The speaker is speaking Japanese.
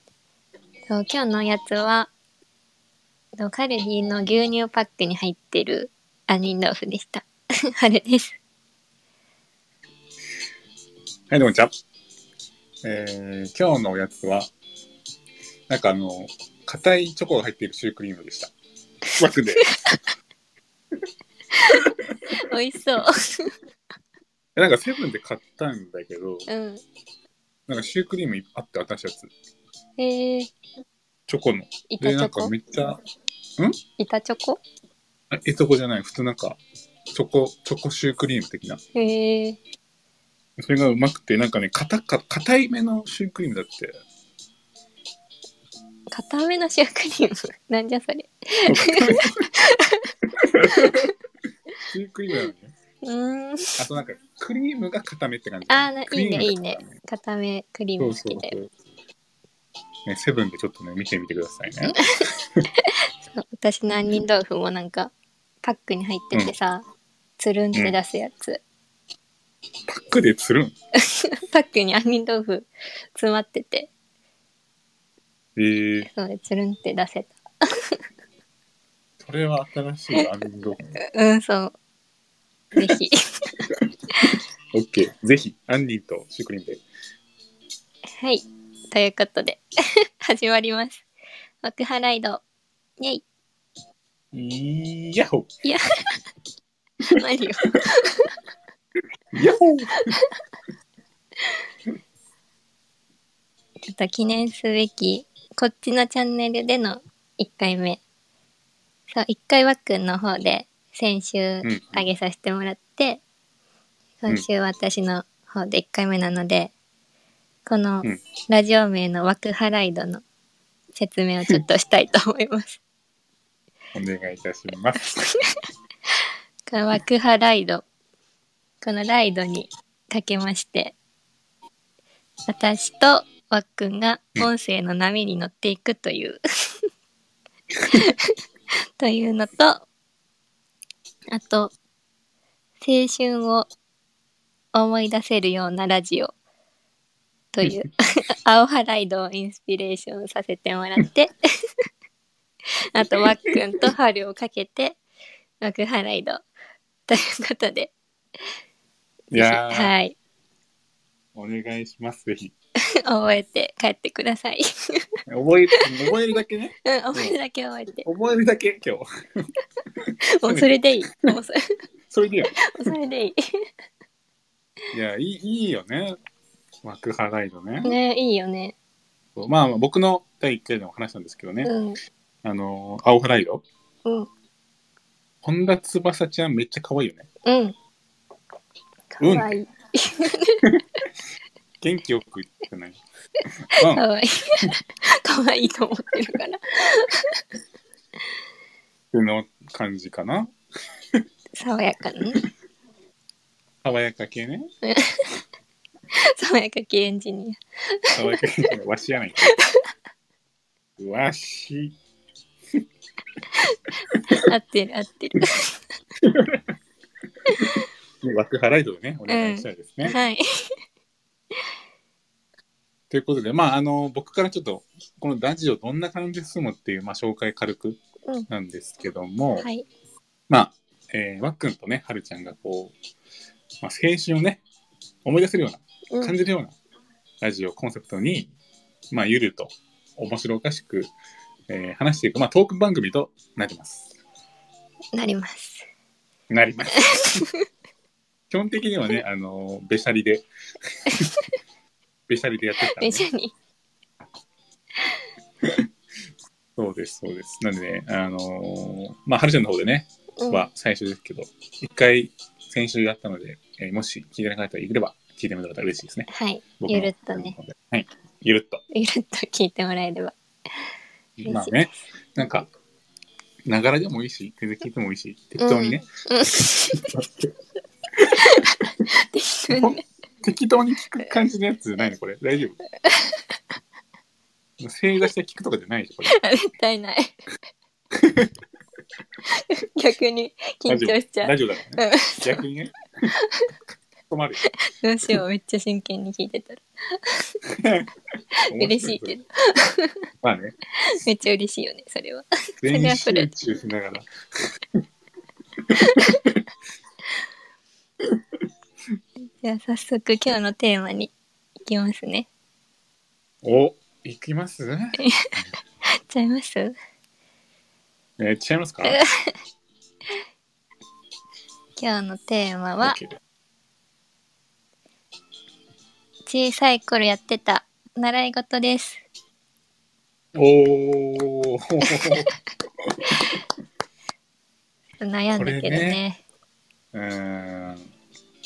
そう今日のやつは、とカルディの牛乳パックに入ってる杏仁豆腐でした。 あれです。はい、どうもこんにちは。えー、今日のおやつは、なんかあの、硬いチョコが入っているシュークリームでした。枠 で。美味しそう。なんかセブンで買ったんだけうど、ん。なんかシュークリームいっぱいあって、私やつ。えー、チョコの。板で、チなんョかコめっちゃ、板チョコあえ、チョコじゃない、普通なんか、チョコ、チョコシュークリーム的な。えー、それがうまくて、なんかね、硬か、硬いめのシュークリームだって。固めのシュークリーム。 なんじゃそれ。シュークリームなのね。うーん。あとなんか、クリームが固めって感じ。あーないクリームがいねいいね固めクリーそムう好そうきだよ。そう。ね、セブンでちょっとね、見てみてください ね。そう私の杏仁豆腐もなんか、パックに入っててさ、つるんって出すやつ。 パックでつるん。パックに杏仁豆腐詰まっててえー、そうでつるんって出せそれは新しいアンド。たうんそうぜ ひオッケー。ぜひ、アンディとシュークリームで。はいということで 始まります幕張ライドイェイイヤッホマリーイヤッホーオちょっと記念すべきこっちのチャンネルでの1回目そう1回ワックンの方で先週うん上げさせてもらって、うん今週私の方で1回目なのでこのうんラジオ名の枠ハライドの説明をちょっとしたいと思います。お願いいたします。この枠ハライドこのライドにかけまして私とわっくんが音声の波に乗っていくという というのとあと青春を思い出せるようなラジオという青ハライドをインスピレーションさせてもらってあとわっくんと春をかけて枠ハライドということでいやー、はい お願いします。ぜひ。覚えて帰ってください。 覚え、覚えるだけ ね。うん、覚えるだけ覚え て。覚えるだけ、今日。もうそれでいい。もうそれそれでよ。それでいいや、いい、いいよね。幕張ライドねい。。ねいいよね。まあ、まあ僕の第1回でも話したんですけどね。うん。あのー、青ハライド。うん。本田翼ちゃんめっちゃ可愛いよね。うん。かわいい。元気よく言ってない。 かわいい。 かわいいと思ってるから。うん、の感じかな。爽やかね。爽やか系ね。 爽やか系エンジニ爽やか系。わしやないか。わし。ア。合ってる合ってる。枠払いとね、お願いしたいですね。はい。ということで、まあ、あの、僕からちょっと、このラジオどんな感じで進むっていう、まあ、紹介軽くうんなんですけども、はい。まあ、えー、わっくんとね、はるちゃんがこう、まあ、青春をね、思い出せるようなうん感じるようなラジオコンセプトに、まあ、ゆると面白おかしく、えー話していく、まあ、トーク番組となります。なります。なります。 基本的にはね、あのべしゃりで、べしゃりでやってきたんで、めちゃに。そうです、そうです。なんでね、あのまあ、はるちゃんの方でね、うん。は最初ですけど、一回先週やったので、えーもし聞いてなかったらいければ、聞いてもらったら嬉しいですね。はい。僕のゆるっとね。。はい、ゆるっと。ゆるっと聞いてもらえれば。まあね、なんか、ながらでもいいし、全然聞いてもいいし、適当にね、うん。適当にね。適当に聞く感じのやつじゃないの、これ。大丈 夫。正座して聞くとかじゃないでしょ、これ。絶対ない逆に緊張しちゃうラジオだからね。逆にね。困るよ。どうしよう、めっちゃ真剣に聞いてたら。 嬉しいけど。まあね、めっちゃ嬉しいよね、それは。れ全はそれ集中しながら。じゃあ早速今日のテーマに行きますね。お、行 きます行っちゃいますえー、行っちゃいますか今日のテーマは OK 小さい頃やってた習い事です。おー。 悩んだけどこれねうーん、ち